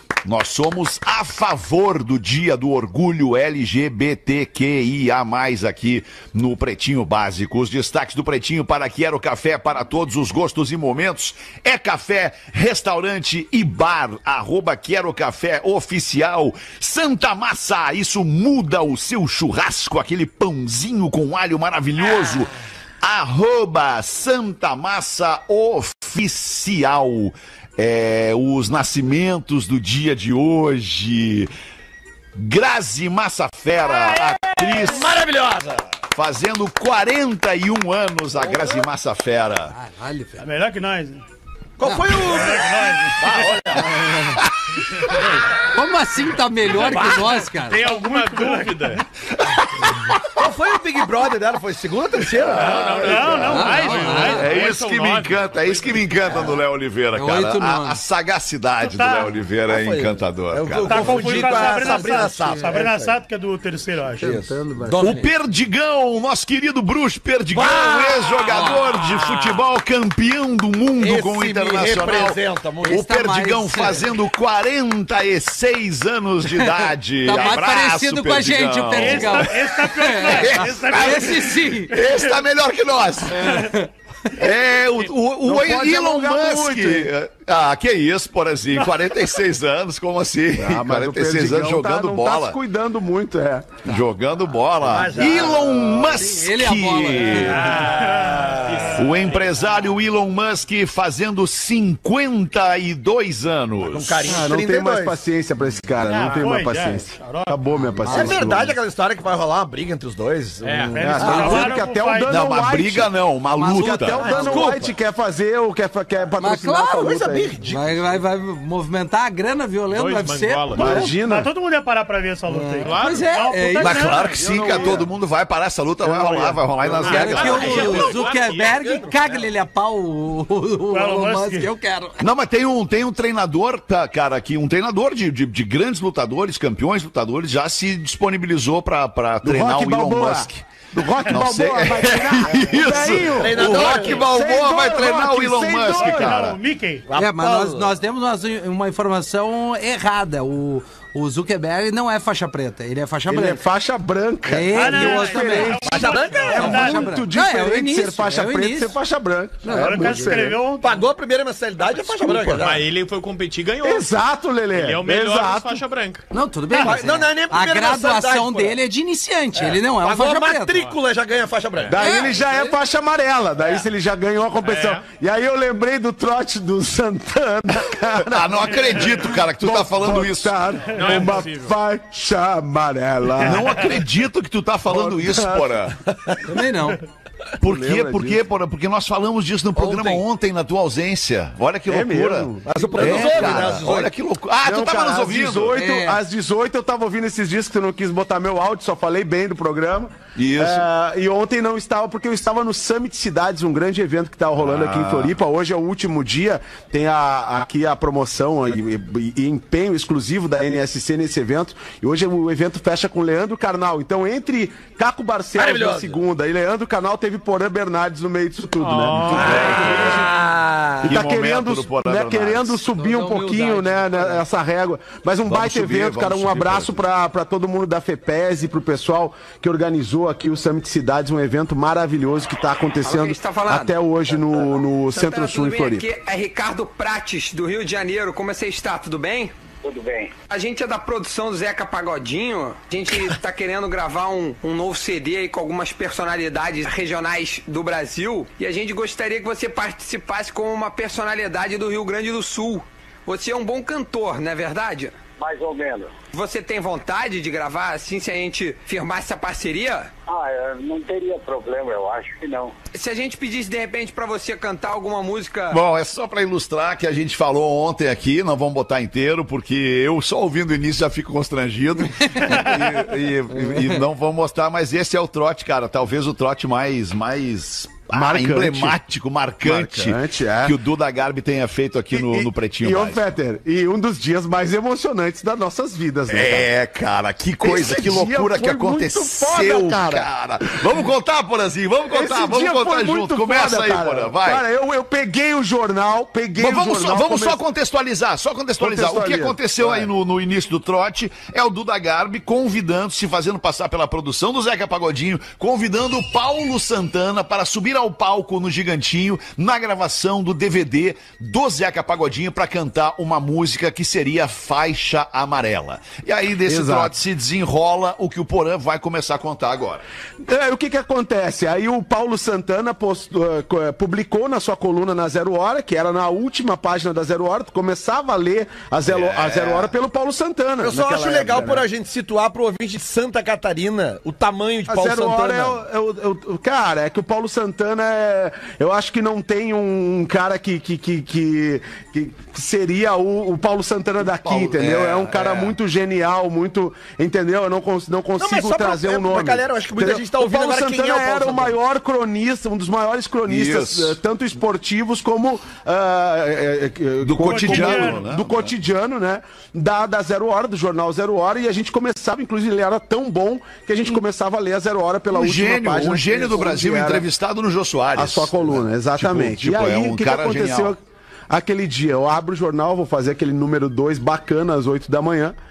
Nós somos a favor do Dia do Orgulho LGBTQIA+, aqui no Pretinho Básico. Os destaques do Pretinho para que era o café para todos os gostos e momentos. É café, restaurante e bar, arroba Quero Café Oficial. Santa Massa, isso muda o seu churrasco, aquele pãozinho com alho maravilhoso. Arroba Santa Massa Oficial. É, os nascimentos do dia de hoje. Grazi Massafera, atriz Maravilhosa! fazendo 41 anos a Grazi Massafera. Caralho, velho. Melhor que nós, né? Qual foi o. Como assim tá melhor que nós, cara? Tem alguma dúvida? Qual foi o Big Brother dela? Foi segunda ou terceira? Não, não, mais, não, É mais. Ah, Oito isso ou que me nove. encanta, é isso que me encanta do Léo Oliveira, É cara. oito, A, nove. a sagacidade do Tá. Léo Oliveira é Foi. encantador, Eu- eu cara. Tá confundindo com a Sabrina, Sabrina Sato. Sato. Sabrina É, Sato, que é do terceiro, eu acho. O Perdigão, nosso querido bruxo Perdigão, ex-jogador de futebol, campeão do mundo Esse com o me Internacional. representa muito. O Esse tá Perdigão mais- fazendo 46 anos de idade. Tá mais Abraço, parecido com a gente, o Esse Perdigão. tá, esse tá pior que nós. Esse tá pior que Esse sim. Esse tá melhor que nós. É, o, o- o Elon Musk. ah, que isso, Porazinho? 46 anos, como assim? Ah, mas o 46 anos Perdigão tá- jogando não Tá bola. se cuidando muito, é. Jogando bola. já- Elon Musk. Ah, Ele é a bola. O empresário Elon Musk fazendo 52 anos. Carinho, Ah, não tenho mais 32. paciência pra esse cara, Ah, não tenho mais foi, é. já. paciência. Acabou minha paciência. É verdade Lobo. aquela história que vai rolar uma briga entre os dois? É, Um- eles Ah, tá falaram dizendo que pro até o pai- Dano- Não, uma White. briga não, uma luta. Até o Dana White Então, quer fazer, ou quer, quer patrocinar claro, essa Coisa luta bem aí. ridícula. Vai, vai, vai movimentar a grana violenta do Dois UFC. mangola. Imagina. Mas todo mundo ia parar pra ver essa luta aí. Claro. Pois é, é Não, puta isso. Mas grana. claro que sim, cara. Todo mundo vai parar essa luta, vai rolar, vai rolar em Las Quero Vegas. que eu o não- Zuckerberg cague-lhe a pau o, o, o Elon Elon Musk. Musk. Eu quero. Não, mas tem um, tem um treinador, tá, cara, que um treinador de, de, de grandes lutadores, campeões lutadores, já se disponibilizou pra, pra Do treinar o Rock Elon Balboa. Musk. Do Rock Não sei. Balboa vai treinar. Isso! Treinador. O Rock Balboa Sem vai dor, treinar o Rock, Elon sem Musk, dor. cara. Não, Mickey. É, mas Paulo. nós, nós temos uma, uma informação errada. O, o Zuckerberg não é faixa preta, ele é faixa Ele é branca. faixa branca. É, Ah, não, e o não, outro não, também. não, Faixa branca? não, não, É faixa branca. Muito Não, é o diferente início, ser faixa é o preta e início. ser faixa branca. É Agora o cara muito diferente. escreveu ontem. Pagou a primeira mensalidade, é faixa branca. já. Mas ele foi competir e ganhou. Exato, Lelê. Ele é o melhor da Exato. faixa branca. Não, tudo bem. mas não, é- não é nem a a primeira graduação nacionalidade, porra. dele é de iniciante, ele não é um Pagou faixa a preta. matrícula, já ganha a faixa branca. Daí É, ele já é ele- faixa amarela. Daí se ele já ganhou a competição. É. E aí eu lembrei do trote do Santana, cara. Ah, não acredito, cara, que tu tá falando isso. Botar é uma possível. faixa amarela. Não acredito que tu tá falando isso, Porã. Também não. Por quê? lembra Por quê, Porã? Porque nós falamos disso no programa ontem, na tua ausência. Olha que É loucura. mesmo? Mas o programa é, soube, né, cara. às 18. Olha que loucura. Ah, Não, tu tava cara, nos às ouvindo. 18, É. Às 18 eu tava ouvindo esses dias que tu não quis botar meu áudio, só falei bem do programa. Isso. É, e ontem não estava, porque eu estava no Summit Cidades, um grande evento que tá rolando aqui Ah. em Floripa. Hoje é o último dia, tem a- aqui a promoção e, e- e empenho exclusivo da NSC nesse evento. E hoje o evento fecha com Leandro Carnal. Então, entre Caco Barcelos na Maravilhoso. segunda e Leandro Carnal, teve Porã Bernardes no meio disso tudo, Oh. né? Ah, E tá Que momento querendo, do Porã né, Bernardes. querendo subir um Toda pouquinho, né, humildade, né, essa régua. Mas um baita subir, evento, vamos cara. Um subir, abraço pra, pra todo mundo da FEPES e pro pessoal que organizou aqui o Summit Cidades, um evento maravilhoso que tá acontecendo está falando. Tá, até hoje no, no Santana, Centro-Sul em tudo bem? Floripa. Aqui é Ricardo Prates, do Rio de Janeiro. Como é que você está? Tudo bem? Tudo bem. A gente é da produção do Zeca Pagodinho. A gente tá querendo gravar um, um novo CD aí com algumas personalidades regionais do Brasil. E a gente gostaria que você participasse como uma personalidade do Rio Grande do Sul. Você é um bom cantor, não é verdade? Mais ou menos. Você tem vontade de gravar assim se a gente firmar essa parceria? Ah, eu não teria problema, eu acho que não. Se a gente pedisse de repente pra você cantar alguma música. Bom, é só pra ilustrar que a gente falou ontem aqui, não vamos botar inteiro, porque eu só ouvindo o início já fico constrangido. e, e- e- e não vou mostrar, mas esse é o trote, cara. Talvez o trote mais. mais... ah, Marcante. emblemático, marcante, Marcante, é. que o Duda Garbi tem feito aqui no, no Pretinho. E, ô, Básico. Peter, e um dos dias mais emocionantes das nossas vidas, né? cara? É, cara, que coisa, Esse que dia loucura que foi muito aconteceu, foda, cara. cara. Vamos contar, Porazinho, vamos contar, Esse vamos dia contar foi junto. muito Começa foda, aí, cara. Porã, vai. Cara, eu, eu peguei o jornal, peguei Mas o vamos só, jornal. vamos só comecei- contextualizar, só contextualizar. O que Contextualiza, é. aconteceu aí no, no início do trote é o Duda Garbi convidando, se fazendo passar pela produção do Zeca Pagodinho, convidando o Paulo Santana para subir ao palco no Gigantinho na gravação do DVD do Zeca Pagodinho para cantar uma música que seria Faixa Amarela. E aí desse Exato. trote se desenrola o que o Porã vai começar a contar agora. É, o que que acontece? Aí o Paulo Santana postou, eh, co- eh, publicou na sua coluna na Zero Hora, que era na última página da Zero Hora, tu começava a ler a Zero, a Zero Hora pelo Paulo Santana. Eu só naquela acho legal época, por né? a gente situar pro ouvinte de Santa Catarina o tamanho de A Paulo Zero Hora Santana. é o, é o- é o- o- Cara, é que o Paulo Santana é. Eu acho que não tem um, um cara que, que, que, que, que seria o, o Paulo Santana daqui, Paulo- entendeu? é, É, um cara é. muito genial, muito. Entendeu? Eu não, cons- não consigo só pra- trazer é, um nome. pra galera, eu acho que muita entendeu? gente tá ouvindo O Paulo agora quem Santana é o Paulo era o Santana. maior cronista, um dos maiores cronistas, Isso. eh, tanto esportivos como. ah, eh, eh, Do como- cotidiano, como- né? Do cotidiano, né? Da, da Zero Hora, do jornal Zero Hora, e a gente começava, inclusive, ele era tão bom que a gente começava a ler a Zero Hora pela Um última gênio, página. um gênio do onde Brasil era entrevistado no Jô Soares. A sua coluna, exatamente. Tipo, tipo, e aí, é um o que, que cara aconteceu genial. aquele dia? Eu abro o jornal, vou fazer aquele número 2 bacana às 8 da manhã.